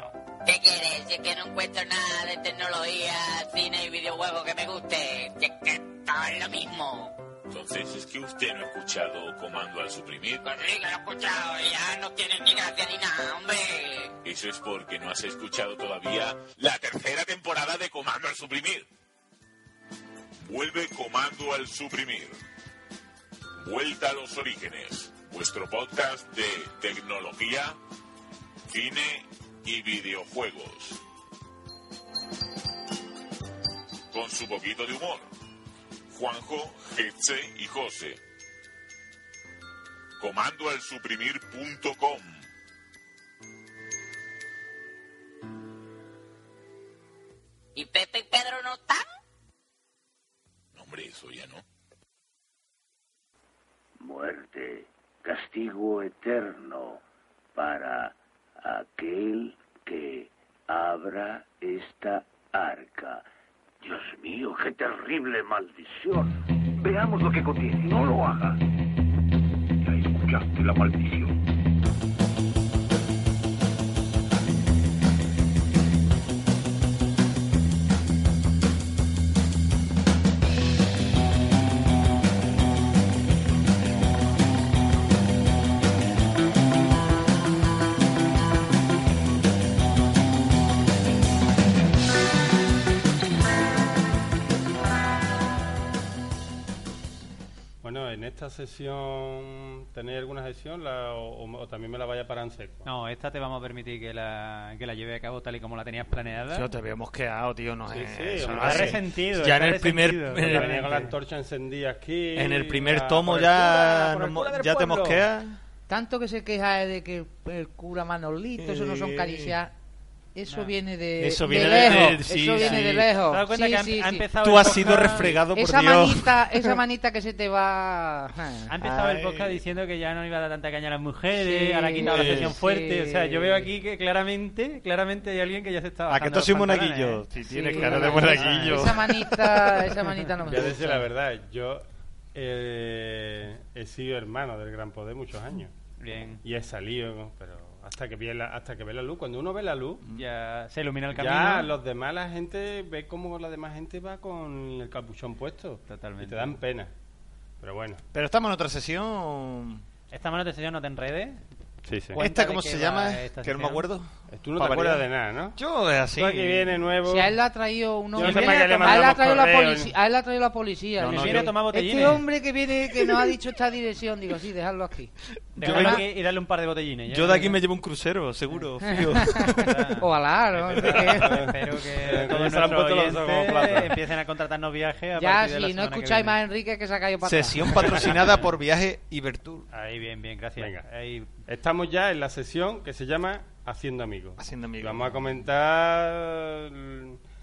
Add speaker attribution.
Speaker 1: ¿Qué quieres? Si es que no encuentro nada de tecnología, cine y videojuegos que me guste. Si es que todo es lo mismo.
Speaker 2: Entonces es que usted no ha escuchado comando al suprimir.
Speaker 1: Pues sí, que lo he escuchado y ya no tiene ni gracia ni nada, hombre.
Speaker 2: Eso es porque no has escuchado todavía la tercera temporada de Comando al Suprimir. Vuelve Comando al Suprimir. Vuelta a los orígenes. Vuestro podcast de tecnología, cine y videojuegos. Con su poquito de humor. Juanjo, Getse y José. Comando al suprimir.com
Speaker 1: ¿Y Pepe y Pedro no están?
Speaker 2: No, hombre, eso ya no.
Speaker 3: muerte, castigo eterno para aquel que abra esta arca. Dios mío, qué terrible maldición. Veamos lo que contiene. No lo hagas. Ya escuchaste la maldición.
Speaker 4: en esta sesión tenéis alguna sesión la- o, o- o también me la vaya para en seco.
Speaker 5: No, esta te vamos a permitir que la, que la lleve a cabo tal y como la tenías planeada.
Speaker 6: Tío, te habíamos quedado, tío. No
Speaker 5: Sí,
Speaker 6: es,
Speaker 5: sí,
Speaker 6: eso
Speaker 5: hombre,
Speaker 6: no es
Speaker 5: está
Speaker 6: así.
Speaker 5: resentido,
Speaker 6: Ah, Ya
Speaker 5: está
Speaker 6: en el primer.
Speaker 5: resentido,
Speaker 6: en el-
Speaker 4: Venía con la antorcha encendida aquí.
Speaker 6: En el primer
Speaker 4: la-
Speaker 6: tomo
Speaker 4: por el
Speaker 6: ya
Speaker 4: cura, por el
Speaker 6: no-
Speaker 4: cura del
Speaker 6: ya te
Speaker 4: pueblo.
Speaker 6: mosqueas.
Speaker 7: Tanto que se queja de que el, el cura Manolito, eso no son caricias. Eso viene de,
Speaker 6: Eso
Speaker 7: de
Speaker 6: viene de-
Speaker 7: lejos.
Speaker 6: de- sí,
Speaker 7: eso viene
Speaker 6: sí.
Speaker 7: de
Speaker 6: ¿Te has
Speaker 7: lejos.
Speaker 6: dado cuenta
Speaker 7: Sí,
Speaker 6: que ha-
Speaker 7: sí,
Speaker 6: ha
Speaker 7: sí.
Speaker 6: empezado Tú el has sido podcast- refregado por
Speaker 7: esa
Speaker 6: Dios. Ah,
Speaker 7: Manita, esa manita que se te va. eh,
Speaker 5: Ha empezado el podcast diciendo que ya no iba a dar tanta caña a las mujeres,
Speaker 7: Sí,
Speaker 5: ahora ha quitado la sesión
Speaker 7: sí.
Speaker 5: fuerte. O sea, yo veo aquí que claramente, claramente hay alguien que ya se está
Speaker 6: ¿A que
Speaker 5: bajando
Speaker 6: tú soy
Speaker 5: los pantalones,
Speaker 6: monaguillo?
Speaker 5: ¿eh?
Speaker 6: Sí, tienes cara de monaguillo.
Speaker 7: Esa manita, esa manita no me
Speaker 4: Voy a decir
Speaker 7: gusta.
Speaker 4: la verdad, yo eh, he sido hermano del Gran Poder muchos años.
Speaker 5: Bien.
Speaker 4: Y he salido, pero hasta que, vi la, hasta que ve la luz, cuando uno ve la luz,
Speaker 6: Mm.
Speaker 5: Ya se ilumina el
Speaker 4: ya
Speaker 5: camino.
Speaker 4: los demás, la gente ve cómo la demás gente va con el capuchón puesto. Totalmente. Y te dan pena. Pero bueno.
Speaker 6: Pero estamos en otra sesión.
Speaker 5: Esta mano te enseñó no te enredes.
Speaker 4: Sí, sí.
Speaker 5: Cuenta
Speaker 6: ¿Esta
Speaker 5: de
Speaker 6: cómo
Speaker 5: qué
Speaker 6: se
Speaker 5: va
Speaker 6: llama?
Speaker 5: esta
Speaker 6: Que no me
Speaker 5: sesión.
Speaker 6: acuerdo.
Speaker 4: Eh, Tú no te
Speaker 6: Pa'
Speaker 4: acuerdas de
Speaker 6: variar.
Speaker 4: nada, ¿no?
Speaker 6: Yo es así.
Speaker 4: Tú aquí viene nuevo.
Speaker 7: Si a él la ha traído uno.
Speaker 4: Yo
Speaker 7: de-
Speaker 4: no sé para qué le
Speaker 7: a él la ha
Speaker 4: mandamos
Speaker 7: traído la
Speaker 4: correo,
Speaker 7: policía. A él la ha traído la policía.
Speaker 6: No, no,
Speaker 7: Digo,
Speaker 6: Viene a
Speaker 5: tomar
Speaker 7: este
Speaker 5: botellines.
Speaker 7: hombre que viene, que nos ha dicho esta dirección, digo, sí, dejadlo aquí.
Speaker 5: Déjalo aquí y darle un par de botellines. ¿eh? ya.
Speaker 6: Yo de aquí me llevo un crucero, seguro. fijo.
Speaker 7: Ojalá, ¿no?
Speaker 5: Espero que todos
Speaker 6: Se le han
Speaker 5: nuestros
Speaker 6: puesto los ojos como
Speaker 5: oyentes
Speaker 6: plata.
Speaker 5: empiecen a contratarnos viajes. a
Speaker 7: Ya,
Speaker 5: partir de la
Speaker 7: si no
Speaker 5: semana que
Speaker 7: escucháis
Speaker 5: viene.
Speaker 7: más a Enrique, que se ha caído para atrás.
Speaker 6: Sesión patrocinada por Viaje Ibertur.
Speaker 5: Ahí, bien, bien, gracias.
Speaker 4: Venga.
Speaker 5: Ahí.
Speaker 4: Estamos ya en la sesión que se llama Haciendo Amigos.
Speaker 6: Haciendo Amigos.
Speaker 4: Y Vamos a comentar mm,